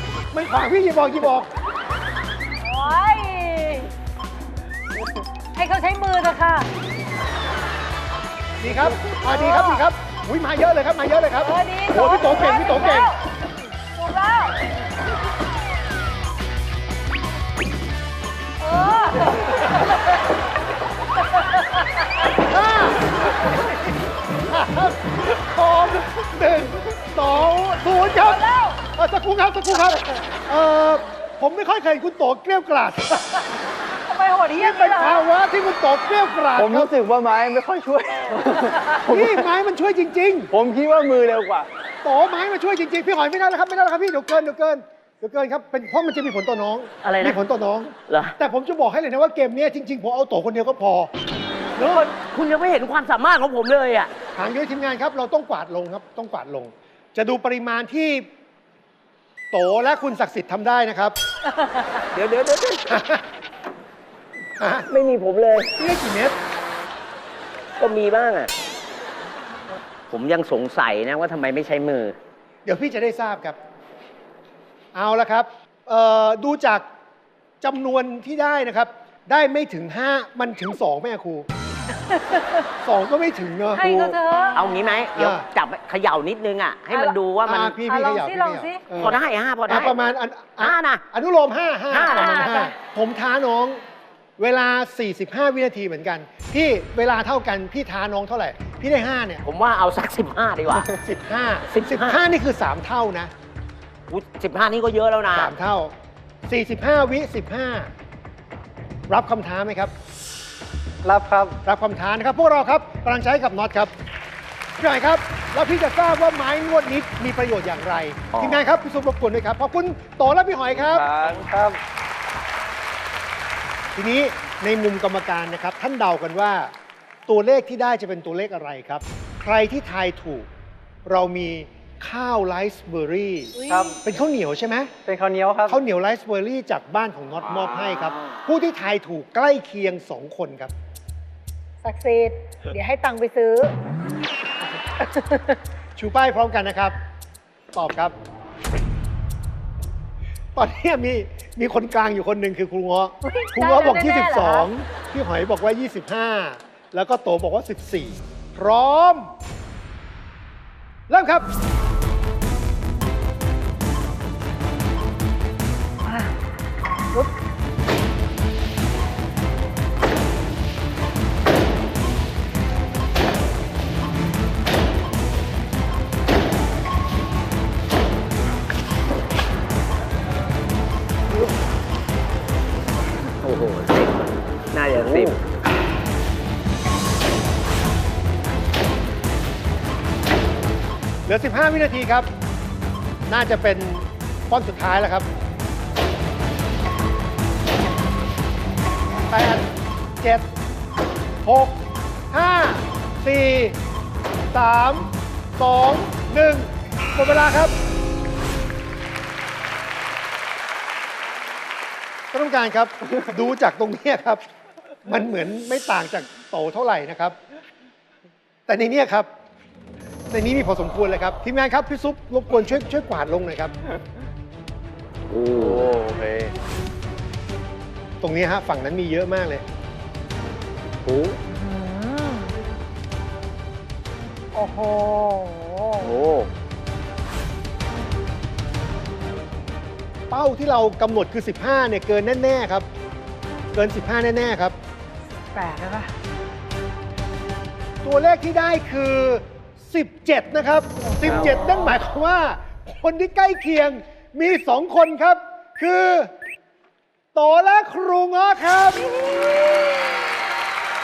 มันขวางพี่ยิบบอกยิบบอกโอ้ยให้เขาใช้มือเถอะค่ะ ดีครับอ่าดีครับดีครับอุ้ยมาเยอะเลยครับมาเยอะเลยครับเออดีโอ้พี่โตเก่งพี่โตเก่งถูกแล้ว เออห้าสองหนึ่งสองศูนย์ครับเออสักครู่ครับสักครู่ครับเออผมไม่ค่อยเคยเห็นคุณโตเกลี้ยวกล่อมทำไมโหดเหี้ยนี่มเป็นเหรอภาวะที่คุณโตเกลี้ยวกล่อมผมครัรู้สึกว่าไม้ไม่ค่อยช่วยบนี่ไม้มันช่วยจริง ผมคิดว่ามือเร็วกว่า ๆ โตไม้มันช่วยจริง ๆ พี่หอยไม่ได้แล้วครับไม่ได้แล้วครับพี่เดี๋ยวเกินเดี๋ยวเกิน เดี๋ยวเกินครับเป็นเพราะมันจะมีผลต่อน้องอะไรนะมีผลต่อน้อง เหรอ แต่ผมจะบอกให้เลยนะว่าเกมเนี้ยจริงๆผมเอาโตคนเดียวก็พอเนอะคุณยังไม่เห็นความสามารถของผมเลยอะทางเดียวทีมงานครับ เราต้องกวาดลงครับ ต้องกวาดลง จะดูปริมาณที่ โตและคุณศักดิ์สิทธิ์ทำได้นะครับ เดี๋ยวเดี๋ยวเดี๋ยวฮะไม่มีผมเลย นี่ได้กี่เม็ดก็มีบ้างอะ ผมยังสงสัยนะว่าทำไมไม่ใช้มือ เดี๋ยวพี่จะได้ทราบครับ เอาละครับเอ่อดูจากจำนวนที่ได้นะครับ ได้ไม่ถึง 5 มันถึง 2 แม่ครู 2 ก็ไม่ถึงเนอะให้เขาเถอะเอางี้ไหมเดี๋ยวอ่า จับเขย่านิดนึงอะ ให้มันดูว่ามัน อ่พี่พี่อะขยับลองสิพี่ลองสิขยับเออพอได้ห้าพอได้ อะประมาณอันห้านะอนุโลม5 5ห้าประมาณอะห้าผมท้าน้องเวลา 45 วินาทีเหมือนกัน พี่เวลาเท่ากัน พี่ท้าน้องเท่าไหร่ พี่ได้ 5 เนี่ย ผมว่าเอาสักสิบห้าดีกว่า 15 15นี่คือ 3 เท่านะ สิบห้านี่ก็เยอะแล้วนะ3เท่า 45 วิ15 รับคำท้าไหมครับ รับครับ รับคำท้านะครับ พวกเราครับกำลังใช้กับน็อตครับพี่หน่อยครับ แล้วพี่จะทราบว่าไม้นวดนี้มีประโยชน์อย่างไรอ๋อ ทีมงานครับพี่สุรบกวนด้วยครับขอบคุณโตและพี่หอยครับ ครับ ทีนี้ในมุมกรรมการนะครับ ท่านเดากันว่า ตัวเลขที่ได้จะเป็นตัวเลขอะไรครับ ใครที่ทายถูก เรามี ข้าวไรซ์เบอร์รี่ครับ เป็นข้าวเหนียวใช่ไหมเป็นข้าวเหนียวครับข้าวเหนียวไรซ์เบอร์รี่จากบ้านของน็อตมอบให้ครับ ผู้ที่ทายถูกใกล้เคียง2คนครับศักดิ์สิทธิ์เดี๋ยวให้ตังค์ไปซื้อ ชูป้ายพร้อมกันนะครับ ตอบครับ ตอนนี้มีมีคนกลางอยู่คนหนึ่งคือครูเงาะครูเงาะบอกได้แล้วแน่ๆเหรอ22 พี่หอยบอกว่า 25 แล้วก็โตบอกว่า 14 พร้อม เริ่มครับ โอ้โหสิบน่าจะสิบเหลือ 15 วินาทีครับ น่าจะเป็นป้อนสุดท้ายแล้วครับ 8 7 6 5 4 3 2 1หมดเวลาครับท่านผู้การครับ ดูจากตรงเนี้ยครับ มันเหมือนไม่ต่างจากโตเท่าไหร่นะครับ แต่ในเนี้ยครับ ในนี้มีพอสมควรเลยครับทีมงานครับพี่ซุปรบกวนช่วยช่วยกวาดลงหน่อยครับ โอ้โอเค ตรงนี้ฮะฝั่งนั้นมีเยอะมากเลยโหอืมโอ้โหโอ้เป้าที่เรากำหนดคือ 15เนี่ยเกินแน่ๆครับ เกิน 15 แน่ๆครับ แปดแล้วป่ะตัวเลขที่ได้คือ 17 นะครับ 17 นั่นหมายความว่า คนที่ใกล้เคียงมี 2 คนครับ คือ โตและครูง้อครับ